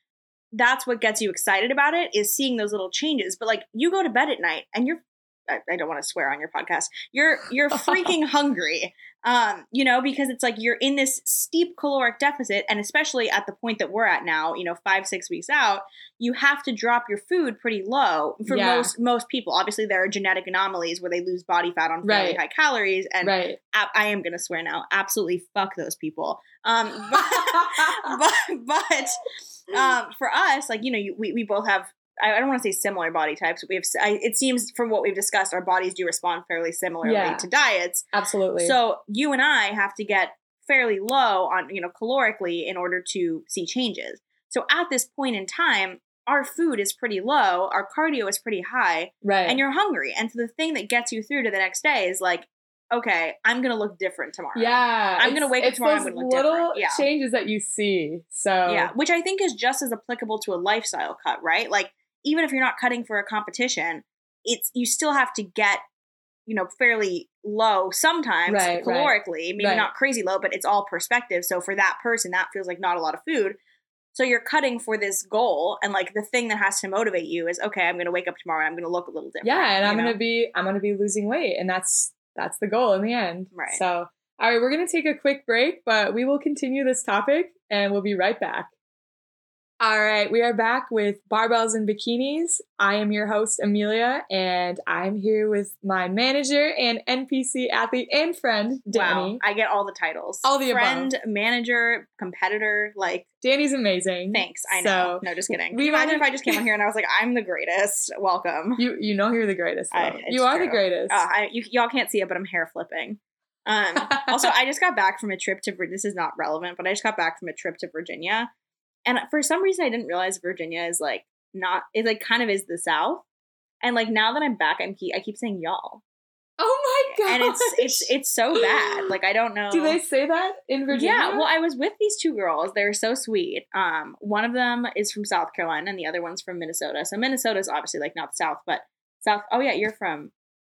that's what gets you excited about it is seeing those little changes. But like you go to bed at night and you're I, I don't want to swear on your podcast. You're you're freaking hungry. Um, you know, because it's like you're in this steep caloric deficit, and especially at the point that we're at now, you know, five, six weeks out, you have to drop your food pretty low for Yeah. most most people. Obviously, there are genetic anomalies where they lose body fat on fairly Right. high calories, and right. ab- I am gonna swear now, absolutely fuck those people. Um, but but, but um, for us, like you know, you, we we both have. I don't want to say similar body types. We have. I, it seems from what we've discussed, our bodies do respond fairly similarly Yeah. to diets. Absolutely. So you and I have to get fairly low on you know calorically in order to see changes. So at this point in time, our food is pretty low, our cardio is pretty high, right. and you're hungry. And so the thing that gets you through to the next day is like, okay, I'm gonna look different tomorrow. yeah. I'm gonna wake up tomorrow, I'm gonna look little different. Yeah. changes that you see. So Yeah, which I think is just as applicable to a lifestyle cut, right? Like even if you're not cutting for a competition, it's you still have to get you know fairly low sometimes Right, right. calorically, maybe Right. not crazy low, but it's all perspective. So for that person, that feels like not a lot of food. So you're cutting for this goal, and like the thing that has to motivate you is okay. I'm going to wake up tomorrow. and I'm going to look a little different. yeah, and I'm know? gonna be I'm gonna be losing weight, and that's that's the goal in the end. Right. So all right, we're gonna take a quick break, but we will continue this topic, and we'll be right back. All right, we are back with barbells and bikinis. I am your host Amelia, and I'm here with my manager and NPC athlete and friend Dani. Wow, I get all the titles. All the above. friend, manager, competitor. Like, Dani's amazing. thanks. I know. So no, just kidding. We imagine if I just came on here and I was like, "I'm the greatest. Welcome." you you know you're the greatest. I- you are true. the greatest. Uh, I, you, y'all can't see it, but I'm hair flipping. Um, also, I just got back from a trip to. This is not relevant, but I just got back from a trip to Virginia, and for some reason, I didn't realize Virginia is like not. It like kind of is the South, and like now that I'm back, I'm keep, I keep saying y'all, oh my god! and it's it's it's so bad. Like I don't know. Do they say that in Virginia? Yeah, well, I was with these two girls. They're so sweet. Um, one of them is from South Carolina, and the other one's from Minnesota. So Minnesota is obviously like not the South, but South. Oh yeah, you're from.